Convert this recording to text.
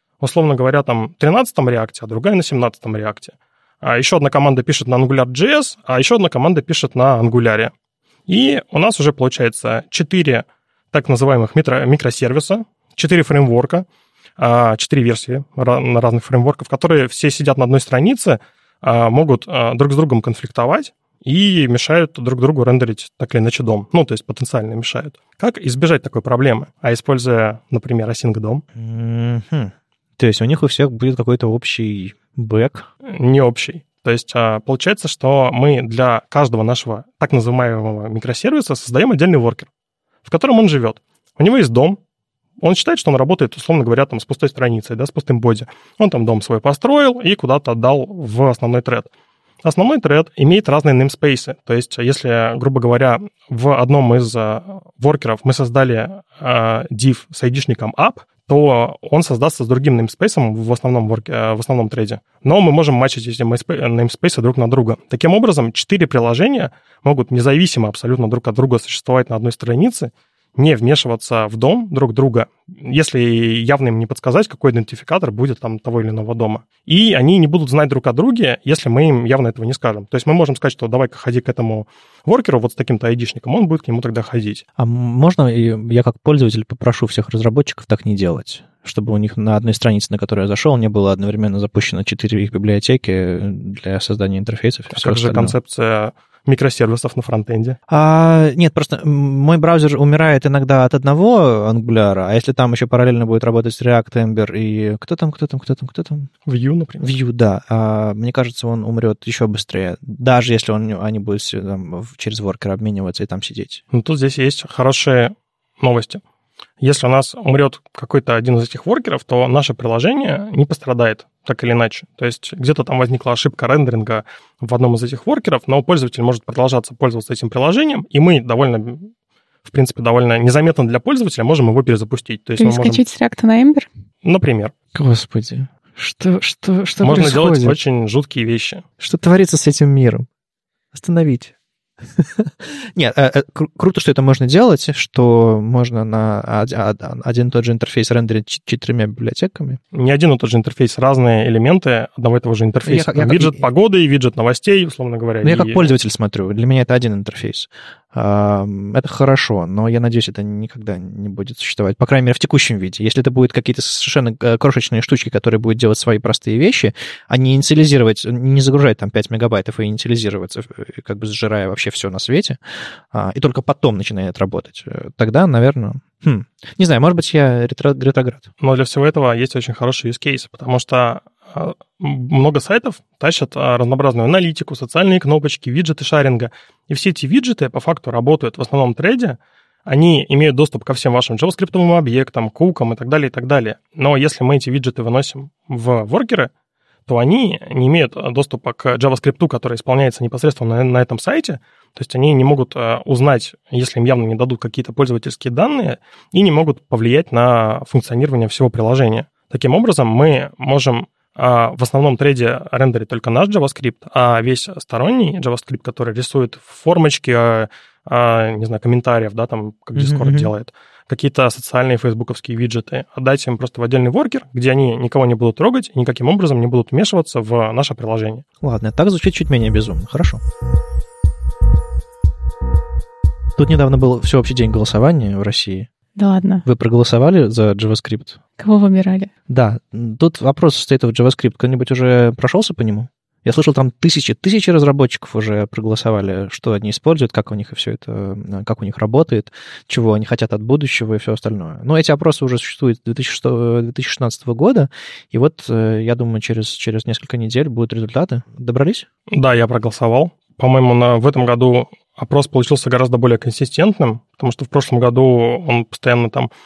условно говоря, там 13-м реакте, а другая на 17-м реакте. А еще одна команда пишет на Angular.js, а еще одна команда пишет на Angular. И у нас уже получается 4 так называемых микро- микросервиса, 4 фреймворка, 4 версии ра- на разных фреймворков, которые все сидят на одной странице, а, могут а, друг с другом конфликтовать и мешают друг другу рендерить так или иначе дом. Ну, то есть потенциально мешают. Как избежать такой проблемы? А используя, например, async дом, Мгм. То есть у них у всех будет какой-то общий бэк. не общий. То есть а, получается, что мы для каждого нашего так называемого микросервиса создаем отдельный воркер, в котором он живет. У него есть дом, он считает, что он работает, условно говоря, там, с пустой страницей, да, с пустым боди. Он там дом свой построил и куда-то отдал в основной тред. Основной тред имеет разные namespace. То есть, если, грубо говоря, в одном из а, воркеров мы создали а, div с айдишником app, то он создастся с другим namespace в основном, ворке, э, в основном треде. Но мы можем матчить эти namespace друг на друга. Таким образом, четыре приложения могут независимо абсолютно друг от друга существовать на одной странице, не вмешиваться в дом друг друга, если явно им не подсказать, какой идентификатор будет там того или иного дома. И они не будут знать друг о друге, если мы им явно этого не скажем. То есть мы можем сказать, что давай-ка ходи к этому воркеру вот с таким-то айдишником, он будет к нему тогда ходить. А можно я как пользователь попрошу всех разработчиков так не делать? Чтобы у них на одной странице, на которую я зашел, не было одновременно запущено четыре их библиотеки для создания интерфейсов. А как же концепция микросервисов на фронтенде? А, нет, просто мой браузер умирает иногда от одного Angular, а если там еще параллельно будет работать React, Ember и кто там, кто там, кто там, кто там? Vue, например. Vue, да. А, мне кажется, он умрет еще быстрее, даже если он, они будут там через воркер обмениваться и там сидеть. Но тут здесь есть хорошие новости. Если у нас умрет какой-то один из этих воркеров, то наше приложение не пострадает, так или иначе. То есть где-то там возникла ошибка рендеринга в одном из этих воркеров, но пользователь может продолжаться пользоваться этим приложением, и мы довольно, в принципе, довольно незаметно для пользователя можем его перезапустить. То есть мы можем, Перескочить с React на Ember? например, Господи, что, что, что можно происходит? делать очень жуткие вещи. Что творится с этим миром? Остановите. Нет, э, э, кру- круто, что это можно делать, что можно на од- од- один и тот же интерфейс рендерить четырьмя библиотеками. Не один и тот же интерфейс, разные элементы одного и того же интерфейса. Я я виджет погоды, виджет новостей, условно говоря. Ну, я и- как пользователь смотрю, для меня это один интерфейс. Это хорошо, но я надеюсь, это никогда не будет существовать, по крайней мере, в текущем виде. Если это будут какие-то совершенно э, крошечные штучки, которые будут делать свои простые вещи, а не инициализировать, не загружать там 5 мегабайтов и инициализироваться, э, как бы сжирая вообще все на свете, а, и только потом начинает работать, э, тогда, наверное, Хм. Не знаю, может быть, я ретро- ретроград. Но для всего этого есть очень хороший use case, потому что много сайтов тащат а, разнообразную аналитику, социальные кнопочки, виджеты шаринга. И все эти виджеты по факту работают в основном трейде, они имеют доступ ко всем вашим JavaScript объектам, кукам и так далее, и так далее. Но если мы эти виджеты выносим в воркеры, то они не имеют доступа к JavaScript, который исполняется непосредственно на, на этом сайте, то есть они не могут э, узнать, если им явно не дадут какие-то пользовательские данные, и не могут повлиять на функционирование всего приложения. Таким образом, мы можем а, в основном трейде рендерить только наш JavaScript, а весь сторонний JavaScript, который рисует формочки, а, а, не знаю, комментариев, да, там, как Discord mm-hmm. делает, какие-то социальные фейсбуковские виджеты, отдать им просто в отдельный воркер, где они никого не будут трогать и никаким образом не будут вмешиваться в наше приложение. Ладно, так звучит чуть менее безумно. Хорошо. Тут недавно был всеобщий день голосования в России. Да ладно. Вы проголосовали за JavaScript? Кого выбирали? Да. Тут вопрос стоит в JavaScript. Кто-нибудь уже прошелся по нему? Я слышал, там тысячи, тысячи разработчиков уже проголосовали, что они используют, как у них и все это, как у них работает, чего они хотят от будущего и все остальное. Но эти опросы уже существуют с 2016 года, и вот, э, я думаю, через, через несколько недель будут результаты. Добрались? Да, я проголосовал. По-моему, на, в этом году опрос получился гораздо более консистентным, потому что в прошлом году он постоянно там